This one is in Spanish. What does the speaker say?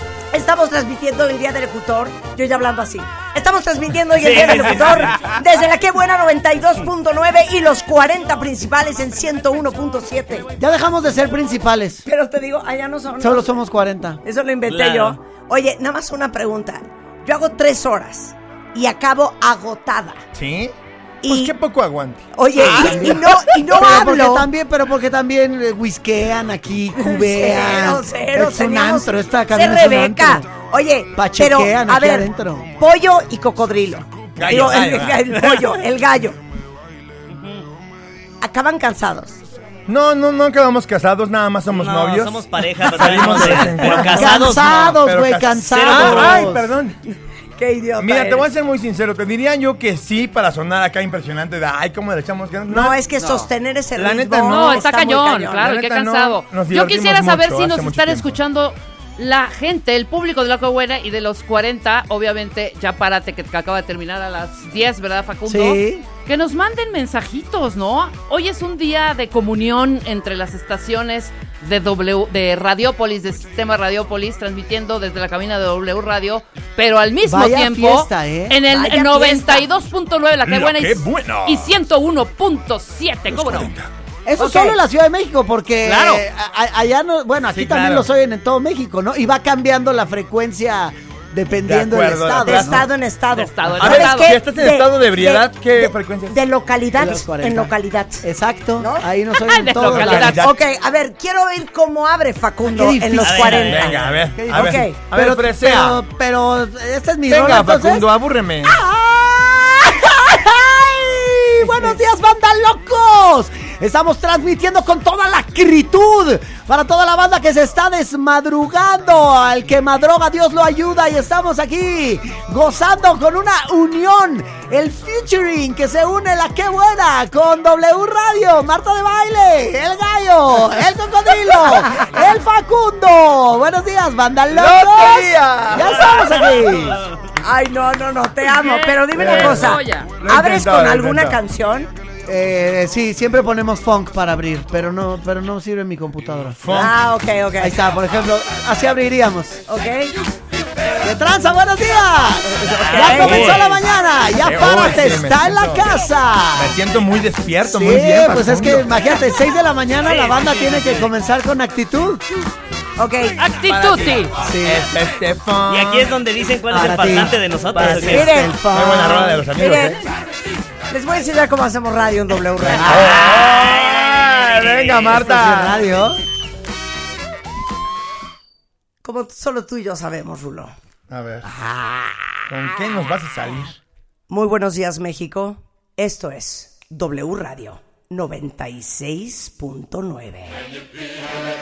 Estamos transmitiendo el Día del Locutor, yo ya hablando así. Estamos transmitiendo hoy el Sí, Día del sí, sí, Locutor desde la que buena 92.9 y los 40 principales en 101.7. Ya dejamos de ser principales. Pero te digo, allá no son. Solo somos 40. Eso lo inventé Claro. yo. Oye, nada más una pregunta. Yo hago tres horas y acabo agotada. ¿Sí? Pues Y, qué poco aguante. oye, Ah. y, y no, y no pero Porque hablo. también, pero porque también eh, whiskean aquí, cubean. Cero, cero, es un teníamos- antro, esta Ser cabina es un Rebeca. antro. Oye, pero Pachequean a aquí ver, adentro. pollo y cocodrilo. Gallo, Digo, el, gallo, el pollo, el gallo. Acaban cansados. No, no, no quedamos casados, nada más somos No, novios. somos pareja, pero, Salimos de vez en pero cuando. casados. no. Cansados, pero güey, cas- cansados. Ah, ay, perdón. Qué idiota. Mira, te eres. voy a ser muy sincero, te diría yo que sí para sonar acá impresionante de ay, cómo le echamos ganas. eh, No, es que sostener ese La ritmo. neta, no. No, está, muy ¿eh? cañón, claro, La qué neta, no, cansado. nos Yo divertimos quisiera saber mucho si hace nos mucho están tiempo. escuchando la gente, el público de La Cobuena y de los 40, obviamente, ya párate que, que acaba de terminar a las 10, ¿verdad, Facundo? Sí. Que nos manden mensajitos, ¿no? Hoy es un día de comunión entre las estaciones de W de Radiopolis, de Sistema Radiopolis, transmitiendo desde la cabina de W Radio, pero al mismo Vaya tiempo fiesta, ¿eh? en el Vaya 92.9 la que La buena, Qué y, Buena. y 101.7, ¿cómo no? Eso Ok. solo en la Ciudad de México, porque Claro. eh, a- a- allá no, bueno, aquí Sí, también claro. los oyen en todo México, ¿no? Y va cambiando la frecuencia dependiendo De del acuerdo, de estado. De ¿no? estado en estado. De estado en A ver, estado. si estás en estado de ebriedad, ¿qué de- frecuencia es? De De localidad los 40. en localidad. Exacto, ¿No? ahí nos oyen De en todos localidad. lados. Ok, a ver, quiero oír cómo abre Facundo Ah, Qué en los difícil. A ver, 40. Venga, a ver, Qué a ver. difícil. A ver, pero, presea. pero, pero, esta es mi rola, Venga, entonces. Ah. Facundo, abúrreme. ¡Ay! ¡Buenos días, banda locos! Estamos transmitiendo con toda la acritud para toda la banda que se está desmadrugando. Al que madroga, Dios lo ayuda. Y estamos aquí gozando con una unión. El featuring que se une la que buena con W Radio, Marta de Baile, El Gallo, El Cocodrilo, El Facundo. Buenos días, banda locos. Lotería. Ya estamos aquí. Ay, no, no, no, te amo. Bien, Pero dime una bien. cosa. Joya. Lo he ¿Abres intentado, con lo he alguna intentado. canción? Eh, sí, siempre ponemos funk para abrir, pero no, pero no sirve mi computadora. Funk. Ah, ok, ok. Ahí está, por ejemplo, así abriríamos. Ok. ¡De tranza, buenos días! Ya Ay, comenzó uy. la mañana, Qué ya uy, sí, párate, me está en la siento- Me casa. siento muy despierto, Sí, muy bien. pues es que Facundo. imagínate, 6 de la mañana la banda tiene que comenzar con actitud. Eh, Ok. Actituti. Sí. Es este funk. Y aquí es donde dicen cuál es el Para ti. pasante de nosotros. Para ¿o ti qué? es Miren. el funk. Muy buena rola de los amigos, Miren, ¿eh? les voy a enseñar cómo hacemos radio en W Radio. ¡Ay, venga, Estación Marta. radio. Como solo tú y yo sabemos, Rulo. A ver. ¿Con qué nos vas a salir? Muy buenos días, México. Esto es W Radio 96.9.